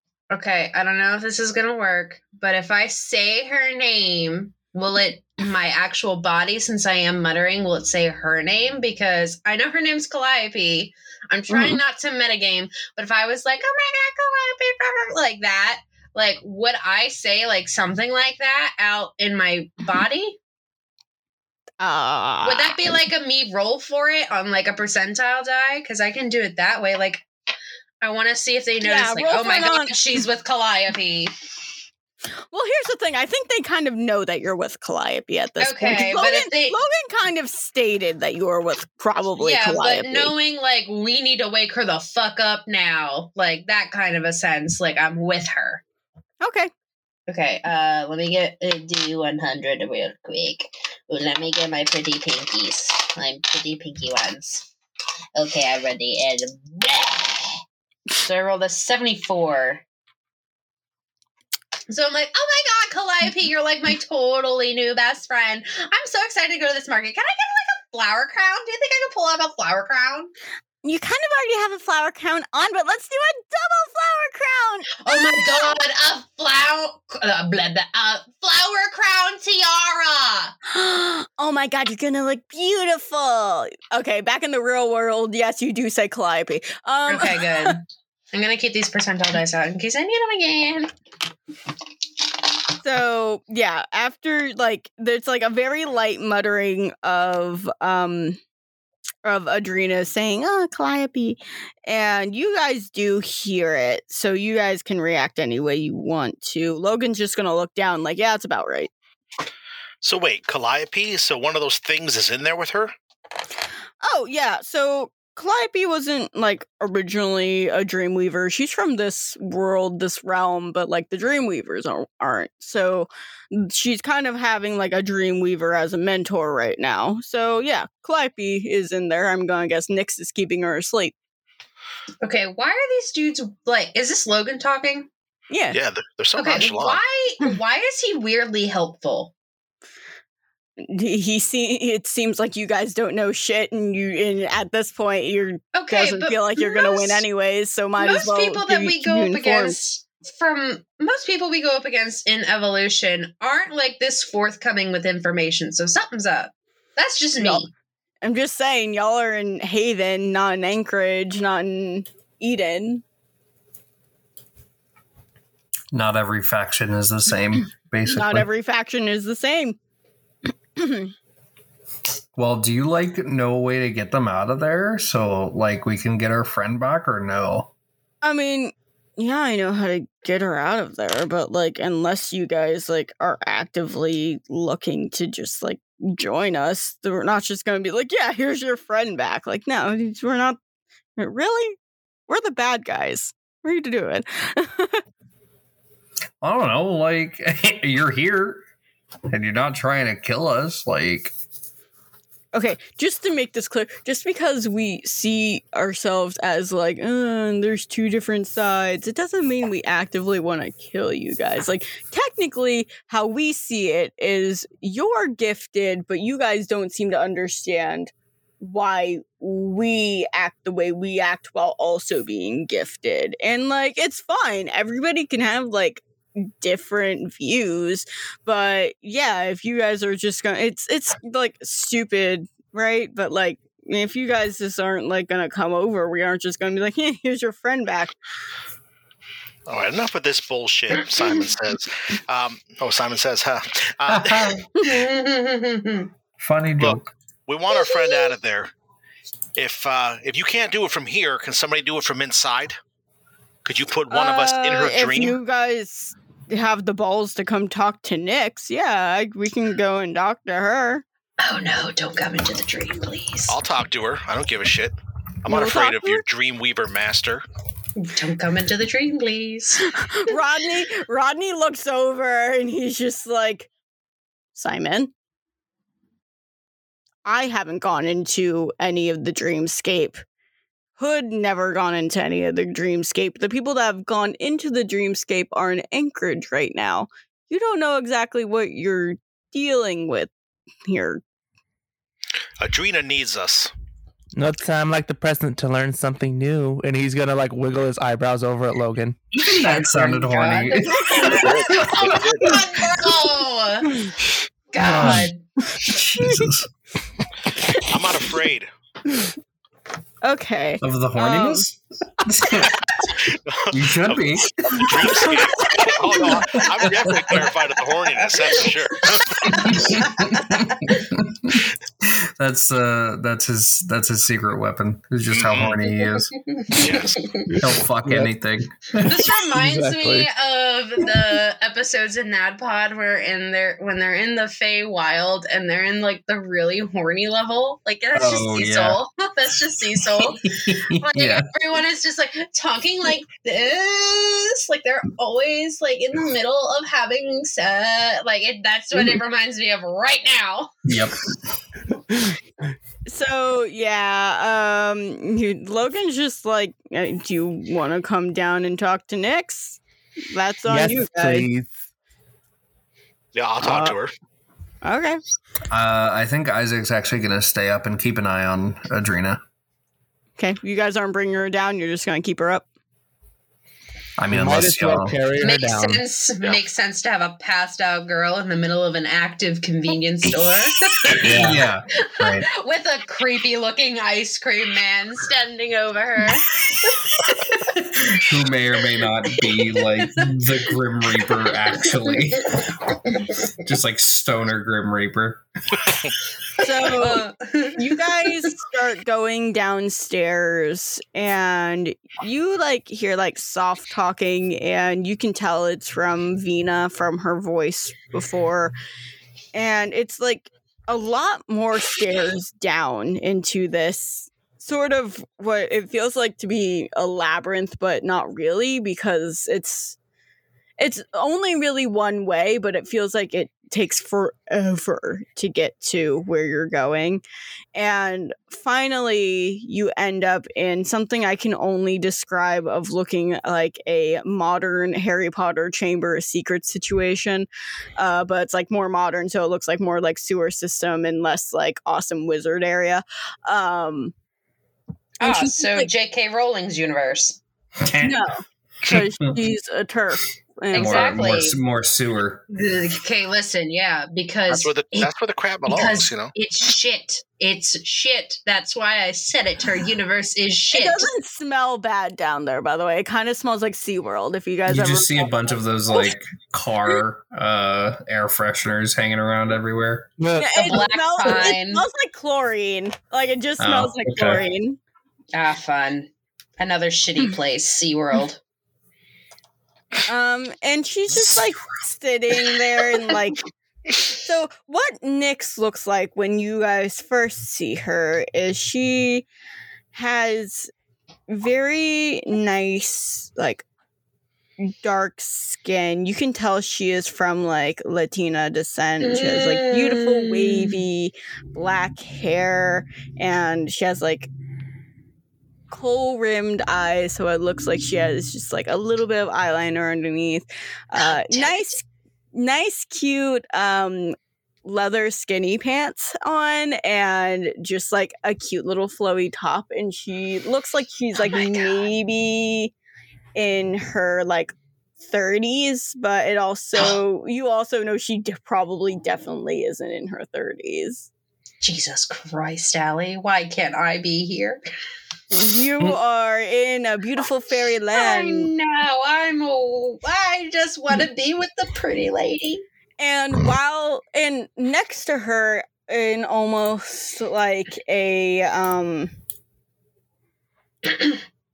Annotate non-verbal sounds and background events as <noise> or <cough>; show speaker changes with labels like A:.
A: Okay, I don't know if this is gonna work, but if I say her name, will it my actual body since I am muttering, will it say her name? Because I know her name's Calliope. I'm trying not to metagame, but if I was like, oh my god, Calliope, like that, like would I say like something like that out in my body?
B: Uh,
A: Would that be like a me roll for it on like a percentile die? Because I can do it that way. Like, I want to see if they notice,
B: Yeah,
A: like, oh my god, she's with Calliope.
B: Well, here's the thing. I think they kind of know that you're with Calliope at this point.
A: Okay,
B: Logan,
A: but they-
B: Logan kind of stated that you were with probably
A: yeah,
B: Calliope.
A: but knowing like we need to wake her the fuck up now, like that kind of a sense. Like I'm with her.
B: okay.
A: Okay, uh, let me get a D one hundred real quick. Ooh, let me get my pretty pinkies, my pretty pinky ones. Okay, I'm ready. And so I rolled a seventy four. So I'm like, oh my god, Calliope, you're like my totally new best friend. I'm so excited to go to this market. Can I get like a flower crown? Do you think I can pull out a flower crown?
B: You kind of already have a flower crown on, but let's do a double flower crown. <gasps>
A: Oh my god, a flower, uh, blah, blah, uh, flower crown tiara. <gasps>
B: oh my god, you're gonna look beautiful. Okay, back in the real world, yes, you do say Calliope. Um,
A: Okay, good. <laughs> I'm gonna keep these percentile dice out in case I need them again.
B: so yeah, after like there's like a very light muttering of um of Adrena saying, "Oh, Calliope," and you guys do hear it, so you guys can react any way you want to. Logan's just gonna look down, like, "Yeah, it's about right."
C: So wait, Calliope. So one of those things is in there with her.
B: Oh yeah, so Calliope wasn't like originally a Dreamweaver. She's from this world, this realm, but like the Dreamweavers aren't. aren't. So she's kind of having like a Dreamweaver as a mentor right now. So yeah, Calliope is in there. I'm gonna guess Nyx is keeping her asleep.
A: Okay, why are these dudes like? Is this Logan talking?
B: Yeah.
C: Yeah, they're, they're so
A: okay,
C: nonchalant.
A: why? <laughs> Why is he weirdly helpful?
B: He, he see it seems like you guys don't know shit and you and at this point you
A: Okay,
B: doesn't
A: but
B: feel like you're gonna win
A: most-
B: anyways, so might
A: most
B: as well
A: people that we go up
B: informed.
A: against from most people we go up against in evolution aren't like this forthcoming with information. So something's up. That's just me.
B: No. I'm just saying, y'all are in Haven, not in Anchorage, not in Eden.
D: Not every faction is the same, <clears throat> basically.
B: Not every faction is the same. <clears throat>
D: well, do you like know a way to get them out of there so like we can get our friend back or no?
B: I mean, yeah, I know how to get her out of there, but like, unless you guys like are actively looking to just like join us, we're not just gonna be like, yeah, here's your friend back. Like, no, we're not. Really, we're the bad guys. What are you doing? <laughs>
D: I don't know, like <laughs> you're here and you're not trying to kill us, like
B: Okay, just to make this clear, just because we see ourselves as like, uh, there's two different sides, it doesn't mean we actively want to kill you guys. Like, technically, how we see it is you're gifted, but you guys don't seem to understand why we act the way we act while also being gifted. And, like, it's fine. Everybody can have, like, different views but yeah if you guys are just gonna it's it's like stupid right but like if you guys just aren't like gonna come over we aren't just gonna be like hey, here's your friend back
C: All right, enough of this bullshit. Simon says. <laughs> Um, oh, Simon says, huh? Uh, <laughs>
D: funny joke.
C: we want our friend out of there. If uh, if you can't do it from here, can somebody do it from inside? Could you put one of us in her
B: Uh, if
C: dream?
B: you guys have the balls to come talk to Nyx, yeah I, we can go and talk to her
A: oh no! Don't come into the dream, please.
C: I'll talk to her. I don't give a shit. I'm not
B: You'll
C: afraid of your
B: her?
C: Dreamweaver master.
A: Don't come into the dream, please. <laughs>
B: rodney rodney looks over and he's just like simon i haven't gone into any of the dreamscape hood never gone into any of the dreamscape the people that have gone into the dreamscape are in anchorage right now you don't know exactly what you're dealing with here
C: Adrena needs us.
E: No time like the present to learn something new. And he's gonna like wiggle his eyebrows over at Logan.
D: That oh sounded horny. <laughs> <laughs>
A: oh,
F: God. <laughs>
D: Jesus.
C: I'm not afraid.
B: Okay.
D: Of the horniness? <laughs> you should be.
C: Dreamscape. <laughs> oh no, I'm definitely terrified of the horniness. That's for sure. <laughs>
D: That's uh that's his that's his secret weapon. It's just how horny he is.
C: yes.
D: He'll fuck
E: Yep.
D: anything.
A: This reminds
E: Exactly.
A: me of the episodes in NADDPOD where in their when they're in the Fey Wild and they're in like the really horny level. Like that's just
D: Oh,
A: Cecil. that's just Cecil. <laughs> Like
D: yeah.
A: everyone is just like talking like this. Like they're always like in the middle of having sex. Like it, that's what it reminds me of right now.
D: Yep.
B: So yeah, um, you, Logan's just like, uh, do you want to come down and talk to Nyx? That's on
E: yes,
B: you guys.
E: please.
C: Yeah, I'll talk to her.
B: Okay.
D: Uh, I think Isaac's actually gonna stay up and keep an eye on Adrena.
B: Okay. You guys aren't bringing her down. You're just gonna keep her up.
D: I mean,
E: Might
D: unless
E: as well
D: y'all.
E: carry her
A: Makes
E: down.
A: sense. Makes sense to have a passed out girl in the middle of an active convenience store. <laughs>
E: Yeah.
D: Yeah. Right. <laughs>
A: with a creepy looking ice cream man standing over her. <laughs>
D: Who may or may not be like <laughs> the Grim Reaper, actually. Just like stoner Grim Reaper.
B: So
A: Uh,
B: you guys start going downstairs and you like hear like soft talking and you can tell it's from Vina from her voice before and it's like a lot more stairs down into this sort of what it feels like to be a labyrinth but not really because it's it's only really one way but it feels like it takes forever to get to where you're going. And finally you end up in something i can only describe of looking like a modern harry potter chamber of secrets situation uh, but it's like more modern so it looks like more like sewer system and less like awesome wizard area. Um and
A: ah,
B: she's
A: so
B: like-
A: J.K. Rowling's universe.
B: no because <laughs> she's a TERF and
A: Exactly.
D: More, more, more sewer.
A: Okay, listen, yeah, because
C: That's where the
A: it-
C: that's where the crap belongs. You know.
A: it's shit. It's shit. That's why I said it. Her universe is shit.
B: It doesn't smell bad down there, by the way. It kind of smells like SeaWorld if you guys
D: You
B: ever
D: just see a bunch of those like car uh, air fresheners hanging around everywhere.
B: Yeah, it,
A: black
B: smells,
A: pine.
B: it smells like chlorine. Like it just
D: Oh,
B: smells like
D: okay.
B: chlorine.
A: Ah, fun. Another shitty place, SeaWorld. <laughs>
B: Um, and she's just like sitting there and like. <laughs> So, what Nyx looks like when you guys first see her is she has very nice, like, dark skin. You can tell she is from like Latina descent. She has like beautiful,
A: Mm.
B: wavy black hair, and she has like kohl rimmed eyes, so it looks like she has just like a little bit of eyeliner underneath. Uh, <laughs> nice, nice, cute um, leather skinny pants on, and just like a cute little flowy top. And she looks like she's
A: Oh
B: like
A: God.
B: maybe in her like 30s, but it also <gasps> you also know she de- probably definitely isn't in her 30s.
A: Jesus Christ, Allie. Why can't I be here?
B: You <laughs> are in a beautiful fairyland.
A: I know. I'm. A, I just want to be with the pretty lady.
B: and while and next to her in almost like a um